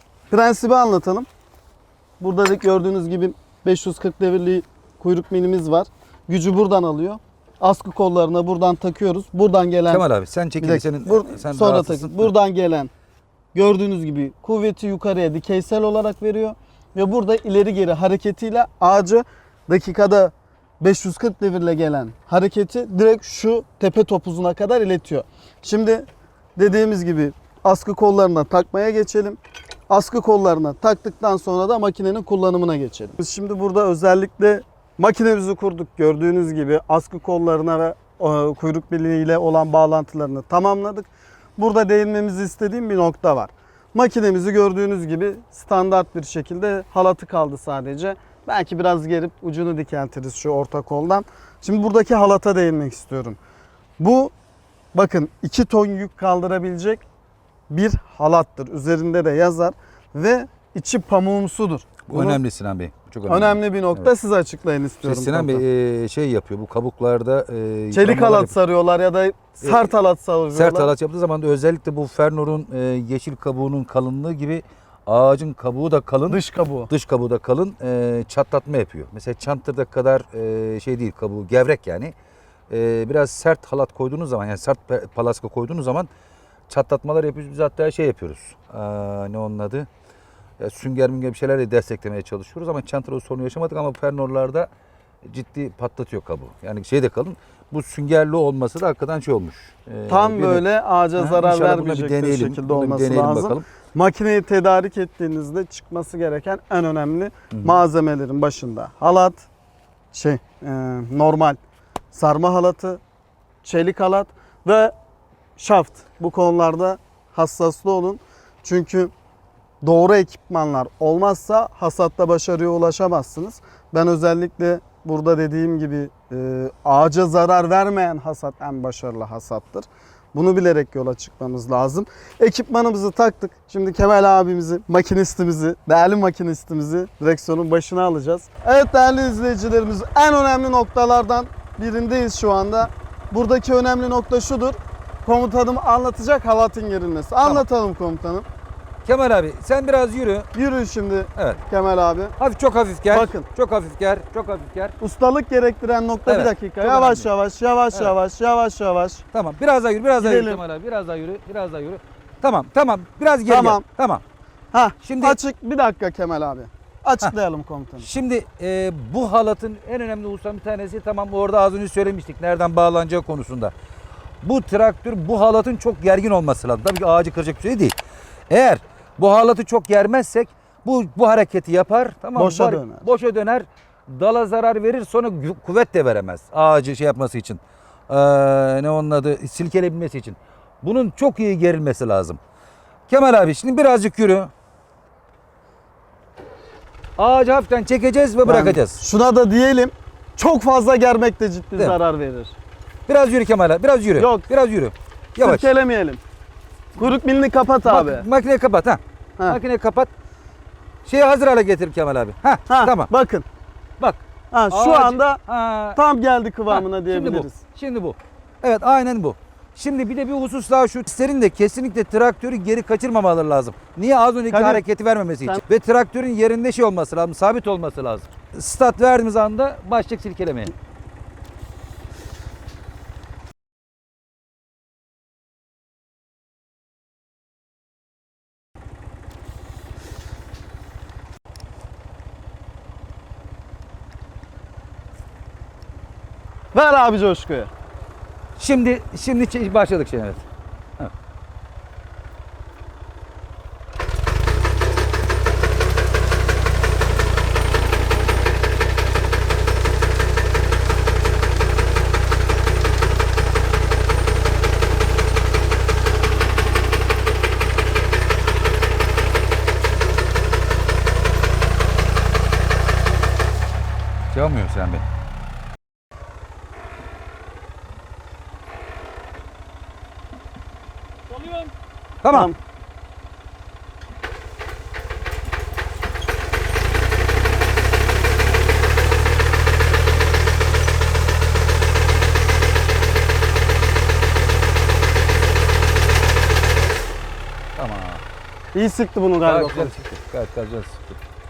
Prensibi anlatalım. Burada da gördüğünüz gibi 540 devirli kuyruk milimiz var. Gücü buradan alıyor. Askı kollarına buradan takıyoruz. Buradan gelen Kemal abi sen çekil senin bur- sen sonra takın. Buradan gelen gördüğünüz gibi kuvveti yukarıya dikeysel olarak veriyor ve burada ileri geri hareketiyle ağacı dakikada 540 devirle gelen hareketi direkt şu tepe topuzuna kadar iletiyor. Şimdi dediğimiz gibi askı kollarına takmaya geçelim. Askı kollarına taktıktan sonra da makinenin kullanımına geçelim. Biz şimdi burada özellikle makinemizi kurduk. Gördüğünüz gibi askı kollarına ve e, kuyruk birliğiyle olan bağlantılarını tamamladık. Burada değinmemizi istediğim bir nokta var. Makinemizi gördüğünüz gibi standart bir şekilde halatı kaldı sadece. Belki biraz gerip ucunu dikeltiriz şu orta koldan. Şimdi buradaki halata değinmek istiyorum. Bu bakın 2 ton yük kaldırabilecek bir halattır. Üzerinde de yazar ve içi pamuğumsudur. Bu Bunu- önemli Sinan Bey. Çok önemli. Önemli bir nokta siz açıklayın istiyorum. Sinan komutanım. Bey e, şey yapıyor bu kabuklarda e, Çelik halat yapıyor. sarıyorlar ya da sert halat sarıyorlar. Sert halat yaptığı zaman da özellikle bu Fernor'un e, yeşil kabuğunun kalınlığı gibi ağacın kabuğu da kalın. Dış kabuğu. Dış kabuğu da kalın e, çatlatma yapıyor. Mesela çantırda kadar e, şey değil kabuğu gevrek yani. E, biraz sert halat koyduğunuz zaman yani sert palaska koyduğunuz zaman çatlatmalar yapıyoruz. Biz hatta şey yapıyoruz. Aa, ne onun adı? E, sünger münger bir şeylerle desteklemeye çalışıyoruz ama çantada o sorunu yaşamadık ama fernorlarda ciddi patlatıyor kabuğu. Yani şey de kalın. Bu süngerli olması da hakikaten şey olmuş. E, Tam bir- böyle ağaca zarar vermeyecek bir, şekilde Buna bir olması deneyelim lazım. bakalım. Makineyi tedarik ettiğinizde çıkması gereken en önemli Hı hı. malzemelerin başında halat, şey e, normal sarma halatı, çelik halat ve şaft. Bu konularda hassaslı olun. Çünkü doğru ekipmanlar olmazsa hasatta başarıya ulaşamazsınız. Ben özellikle burada dediğim gibi e, ağaca zarar vermeyen hasat en başarılı hasattır. Bunu bilerek yola çıkmamız lazım. Ekipmanımızı taktık. Şimdi Kemal abimizi, makinistimizi, değerli makinistimizi direksiyonun başına alacağız. Evet değerli izleyicilerimiz en önemli noktalardan birindeyiz şu anda. Buradaki önemli nokta şudur. Komutanım anlatacak halatın gerilmesi. Anlatalım komutanım. Kemal abi sen biraz yürü. Yürü şimdi Evet. Kemal abi. Hafif çok hafif gel. Bakın. Çok hafif gel. Çok hafif gel. Ustalık gerektiren nokta Evet, bir dakika. çok Yavaş önemli. yavaş yavaş Evet. yavaş yavaş yavaş. Tamam. Biraz daha yürü. Biraz daha yürü Gidelim. Kemal abi. Biraz daha yürü. Biraz daha yürü. Tamam. Tamam. Biraz geri Tamam. gel. Tamam. Ha Şimdi- açık bir dakika Kemal abi. Açıklayalım komutanım. Şimdi e, bu halatın en önemli hususlarından bir tanesi tamam orada az önce söylemiştik. Nereden bağlanacağı konusunda. Bu traktör bu halatın çok gergin olması lazım. Tabii ki ağacı kıracak bir şey değil. Eğer bu halatı çok germezsek bu bu hareketi yapar. Tamam? Boşa Var- döner. Boşa döner. Dala zarar verir sonra kuvvet de veremez. Ağacı şey yapması için. Ee, ne onun adı silkelebilmesi için. Bunun çok iyi gerilmesi lazım. Kemal abi şimdi birazcık yürü. Ağacı hafiften çekeceğiz ve bırakacağız. Yani şuna da diyelim. Çok fazla germek de ciddi Değil mi? zarar verir. Biraz yürü Kemal abi. Biraz yürü. Yok. Biraz yürü. Yavaş. Sirkelemeyelim. Kuyruk milini kapat abi. Mak- makineyi kapat ha. Ha. Makineyi kapat. Şeyi hazır hale getir Kemal abi. Ha, Ha, tamam. Bakın. Bak. Ha, şu Ağacı- anda Ha, tam geldi kıvamına ha, diyebiliriz. Şimdi bu. Şimdi bu. Evet aynen bu. Şimdi bir de bir husus daha şu. Serin de kesinlikle traktörü geri kaçırmamaları lazım. Niye? Az önceki Kadir, hareketi vermemesi sen- için. Ve traktörün yerinde şey olması lazım. Sabit olması lazım. Start verdiğimiz anda başlayacak silkelemeye. Ver abi coşkuyu. Şimdi şimdi başladık şey evet. Evet. Çalmıyor sen beni. Tamam. tamam. İyi sıktı bunu galiba. Gayet güzel sıktı. Gayet güzel sıktı.